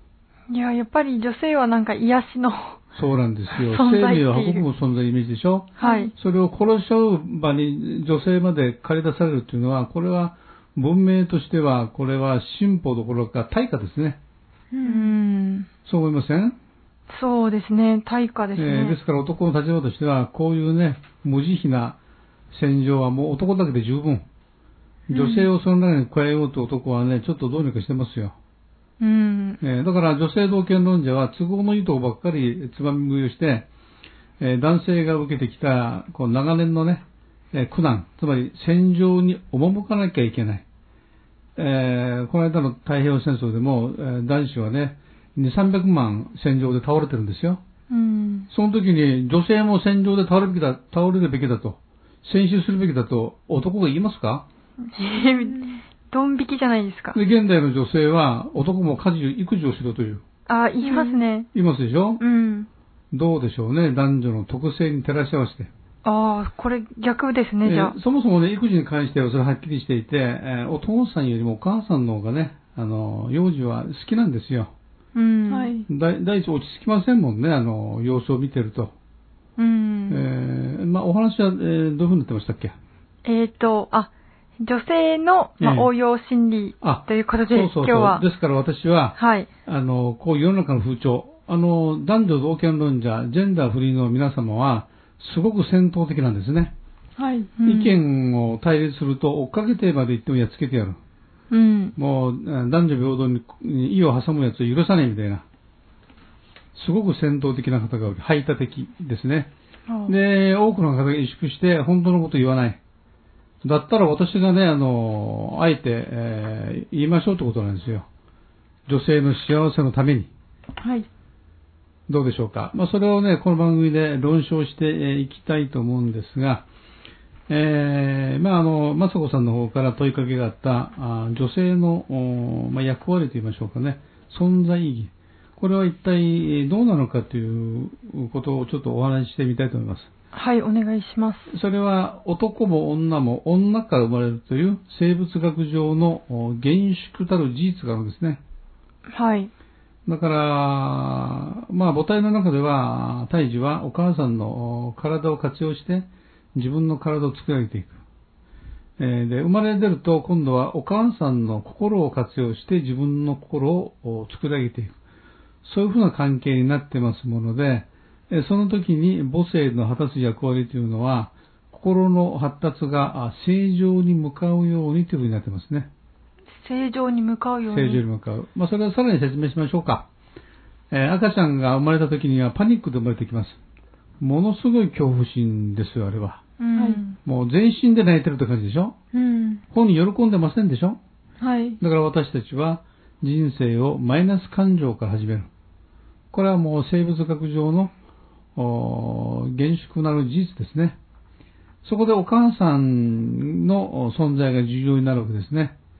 あ。いや、やっぱり女性はなんか癒しのそうなんですよ。 存在生ってい命うを運ぶ存在イメージでしょはい。それを殺しちゃう場に女性まで駆り出されるというのは、これは文明としては、これは進歩どころか対価ですね。う。うんん。そう思いませんそうですね。対価ですね。えーですから男の立場としては、こういうね、無慈悲な戦場はもう男だけで十分。女性をその中に加えようと男はね、ちょっとどうにかしてますよ。うん。えーだから女性同権論者は都合のいいとこばっかりつまみ食いをして、えー男性が受けてきたこう長年のね、えー苦難、つまり戦場に赴かなきゃいけない。えーこの間の太平洋戦争でも、えー男子はね、2、300万戦場で倒れてるんですよ。うん。その時に女性も戦場で倒れるべきだ、倒れるべきだと、戦死するべきだと男が言いますかえー ドン引きじゃないですかで。現代の女性は男も家事、育児をしろという、あ、言いますね。言いますでしょうん。どうでしょうね、男女の特性に照らし合わせて。ああ、これ逆ですね、えーじゃあ。そもそもね、育児に関してはそれはっきりしていて、えーお父さんよりもお母さんの方がね、あの、幼児は好きなんですよ。うん。はい。だい第一落ち着きませんもんね、あの、様子を見てると。うん。えーまあ、お話は、えーどういうふうになってましたっけえっ、と、あ、女性の、まあええ応用心理あという形で、今日は。ですから私は、はい。あの、こういう世の中の風潮、あの、男女同権論者、ジェンダーフリーの皆様は、すごく戦闘的なんですね。はい。うん意見を対立すると、追っかけてまで行ってもやっつけてやる。うん。もう、えー男女平等にに意を挟むやつを許さないみたいな。すごく戦闘的な方が多い。排他的ですね。で、多くの方が萎縮して、本当のこと言わない。だったら私がね、あの、あえて、えー言いましょうってことなんですよ。女性の幸せのために。はい。どうでしょうか。まあ、それをね、この番組で論証してえーいきたいと思うんですが、えーまあ、あの、雅子さんの方から問いかけがあった、あー女性の、おーまあ、役割と言いましょうかね、存在意義。これは一体えーどうなのかということをちょっとお話ししてみたいと思います。はい、お願いします。それは男も女も女から生まれるという生物学上のお厳粛たる事実があるんですね。はい。だから、まあ母体の中では、胎児はお母さんのお体を活用して自分の体を作り上げていく。えーで、生まれ出ると今度はお母さんの心を活用して自分の心をお作り上げていく。そういうふうな関係になってますもので、えーその時に母性の果たす役割というのは、心の発達があ正常に向かうようにというふうになってますね。正常に向かうように。正常に向かう。まあ、それはさらに説明しましょうか。えー赤ちゃんが生まれた時にはパニックで生まれてきます。ものすごい恐怖心ですよ、あれは。うん。はいもう全身で泣いてるって感じでしょうん。本人喜んでませんでしょはい。だから私たちは人生をマイナス感情から始める。これはもう生物学上のおー厳粛なる事実ですね。そこでお母さんのお存在が重要になるわけですね。